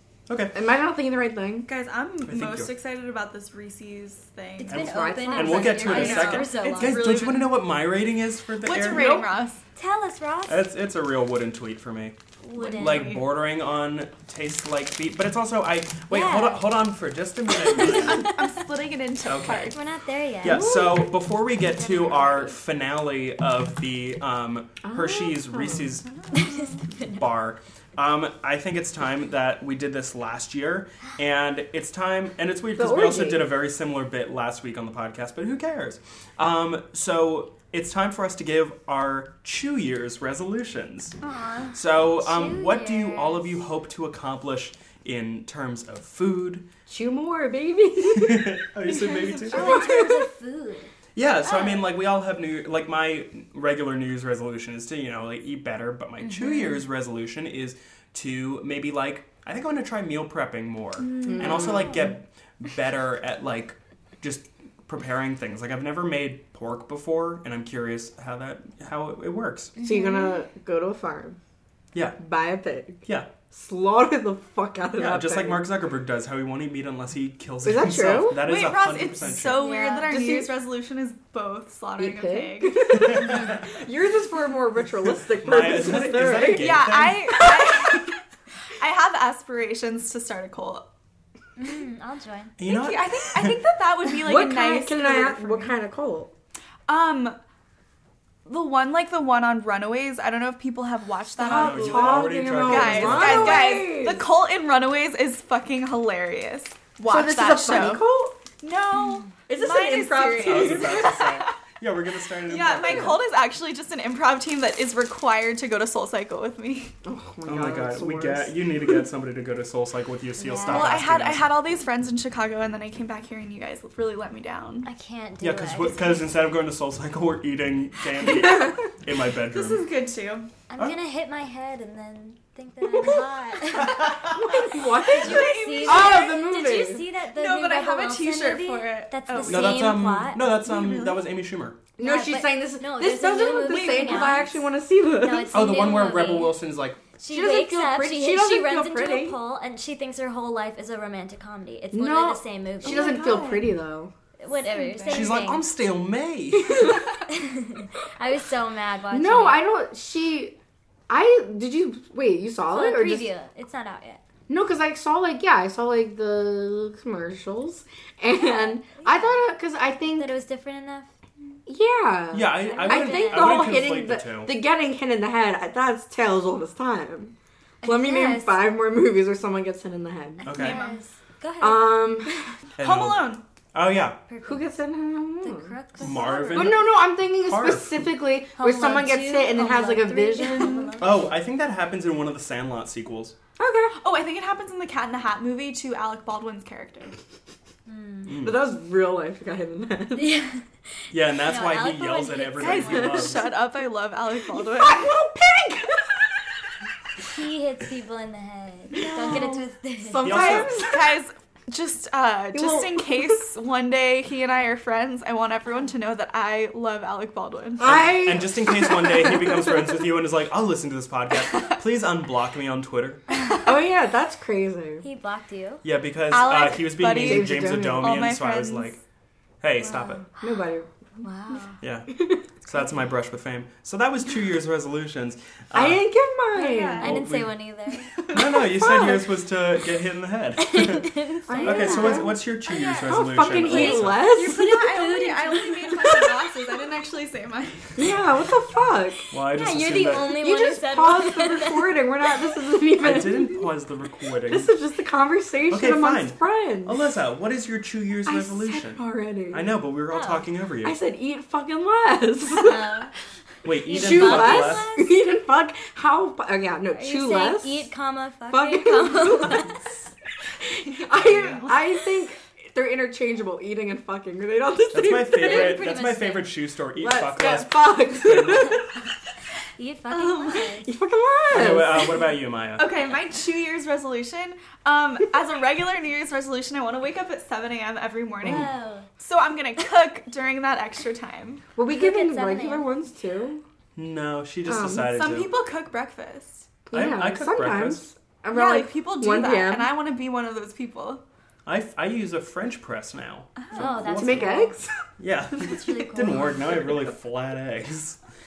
Okay. Am I not thinking the right thing? Guys, I'm think most you're- excited about this Reese's thing. It's And been it's right open. side. And we'll get to it in a I know. second. For so It's long. Guys, really don't you want to good. know what my rating is for the What's air? your rating, Ross? Tell us, Ross. It's it's a real wooden tweet for me. Wooden. Like bordering on taste like feet, but it's also I wait Yeah. hold on hold on for just a minute. I'm splitting it into Okay. parts. We're not there yet. yeah. So before we get to our finale of the um, Hershey's Reese's bar. Um, I think it's time that we did this last year, and it's time, and it's weird The because we also orgy. did a very similar bit last week on the podcast, but who cares? Um, so it's time for us to give our two years resolutions. So, um, Two what do you all of years. you hope to accomplish in terms of food? Chew more, baby. Oh, you said maybe two. Oh, in terms of food. Yeah, so I Oh. mean, like we all have new, like my regular New Year's resolution is to you know like eat better, but my two Mm-hmm. years resolution is to maybe like I think I'm gonna try meal prepping more, and also like get Mm. better at like just preparing things. Like I've never made pork before, and I'm curious how that how it, it works. so you're gonna go to a farm, Yeah, buy a pig, yeah, slaughter the fuck out of yeah. that Just like pig. Mark Zuckerberg does, how he won't eat meat unless he kills Is that himself. true? That is Wait, Ross, 100% it's true. so weird Yeah. that our Does New he- Year's resolution is both slaughtering Eat a pig? pig. Yours is for a more ritualistic Maya, is purpose. that, is that a gay yeah, thing? I, I I have aspirations to start a cult. Mm, I'll join. You know, I what? think I think that that would be like what a kind? nice. can I career ask? for What me. kind of cult? Um, the one like the one on Runaways. I don't know if people have watched that. Stop on No, Oh, you already talking tried about to- guys, guys, guys, Runaways. the cult in Runaways is fucking hilarious. Watch So this that is a funny show. cult. No, Is this Mine an is improv serious. I was team? about to say. Yeah, we're gonna start it. yeah, my cult is actually just an improv team that is required to go to Soul Cycle with me. Oh my Oh my god, that's god, the we worst. get you need to get somebody to go to Soul Cycle with you, so you'll Yeah. stop. Well, I had I asking had all these friends in Chicago, and then I came back here, and you guys really let me down. I can't us. do Yeah, it. because I just- instead of going to Soul Cycle, we're eating candy in my bedroom. This is good too. I'm gonna hit my head and then think that I'm hot. what? See Oh, Ah, that? the movie. Did you see that? The No, new but I have Rebel a Wilson t-shirt movie? for it. That's Oh. the No, same no, that's um, plot. no, that's um, that was Amy Schumer. No, Yeah, she's but- saying this. no, this there's a doesn't new look the movie same because now. I actually want to see this. No, it's Oh, the new one where movie. Rebel Wilson's like, She, She doesn't wakes feel up, pretty. she, She hits- doesn't she feel runs into pretty. a pole, and she thinks her whole life is a romantic comedy. It's No, literally the same movie. she doesn't feel pretty though. Whatever. Same she's thing. like, I'm still me. I was so mad watching. No, it. I don't. She. I did you wait? You saw Well, it a or preview. just It's not out yet. no? Because I saw like yeah, I saw like the commercials, and I thought because I think That it was different enough. yeah, yeah, I, I, I wouldn't- think I the whole wouldn't hitting conflate the, the, two. the, getting hit in the head I- that's Tails oldest time. Let me name guess. five more movies where someone gets hit in the head. okay. Yes. Go ahead. Um, And, Home uh, Alone. Oh yeah, Perfect. who gets hit in the head? Hmm. The crux of Marvin. But no, no, I'm thinking Harp. specifically Home where Alone someone gets 2, hit and then Home has like a Alone 3, vision. Home Alone- Oh, I think that happens in one of the Sandlot sequels. Okay, Oh, I think it happens in the Cat in the Hat movie to Alec Baldwin's character. Hmm. but that was real life guy in the head. Yeah. Yeah, and that's No, why Alec he yells at Baldwin everybody Guys, he loves. shut up! I love Alec Baldwin. Little pig. He hits people in the head. Don't get it twisted. He Sometimes. also, Guys, just uh, just won't- in case one day he and I are friends, I want everyone to know that I love Alec Baldwin. I and just in case one day he becomes friends with you and is like, I'll listen to this podcast. Please unblock me on Twitter. oh yeah, that's crazy. he blocked you. Yeah, because Alec, uh, he was being Buddy, named James James Adomian, all Adomian, my so I was friends. like, hey, stop it. Nobody. Wow. Yeah. So that's my brush with fame. So that was two years resolutions. Uh, I didn't give mine. yeah. I didn't say we- one either. No, no, you said yours was to get hit in the head. I okay, so didn't. what's, what's your two years Oh, resolution? fucking eat Alyssa? less? I, only, I only made my glasses. I didn't actually say mine. Yeah, what the fuck? Well, I Yeah, just you're assumed the that- only You one who just said paused the recording. We're not, this isn't even. I didn't pause the recording. This is just a conversation Okay, amongst fine. friends. Alyssa, what is your two years I said resolution? it already. I know, but we were all Oh. talking over you. I said eat fucking less. No. Wait, eat chew and fuck less? less? Eat and fuck? How? fu- Oh, yeah, no, Are chew you less. saying eat, comma, fucking, Fucking comma, I, I think they're interchangeable, eating and fucking. Are they not the That's same my thing? favorite. pretty That's my much favorite shoe store. Eat Let's fuck less. get fucked. eat fucking less. you fucking less. Anyway, uh, what about you, Maya? Okay, my two years resolution. Um, as a regular New Year's resolution, I want to wake up at 7 a.m. every morning. Whoa. So I'm gonna cook during that extra time. Were we Look at giving seven regular a.m. ones, ones too? No, she just Um, decided Some to. people cook breakfast. I- I cook breakfast. Around Yeah, like like people do 1 that, p.m. and I want to be one of those people. I, I use a French press now. Oh, that's to make cool. eggs. Yeah, That's really cool. didn't work. Now I have really flat eggs.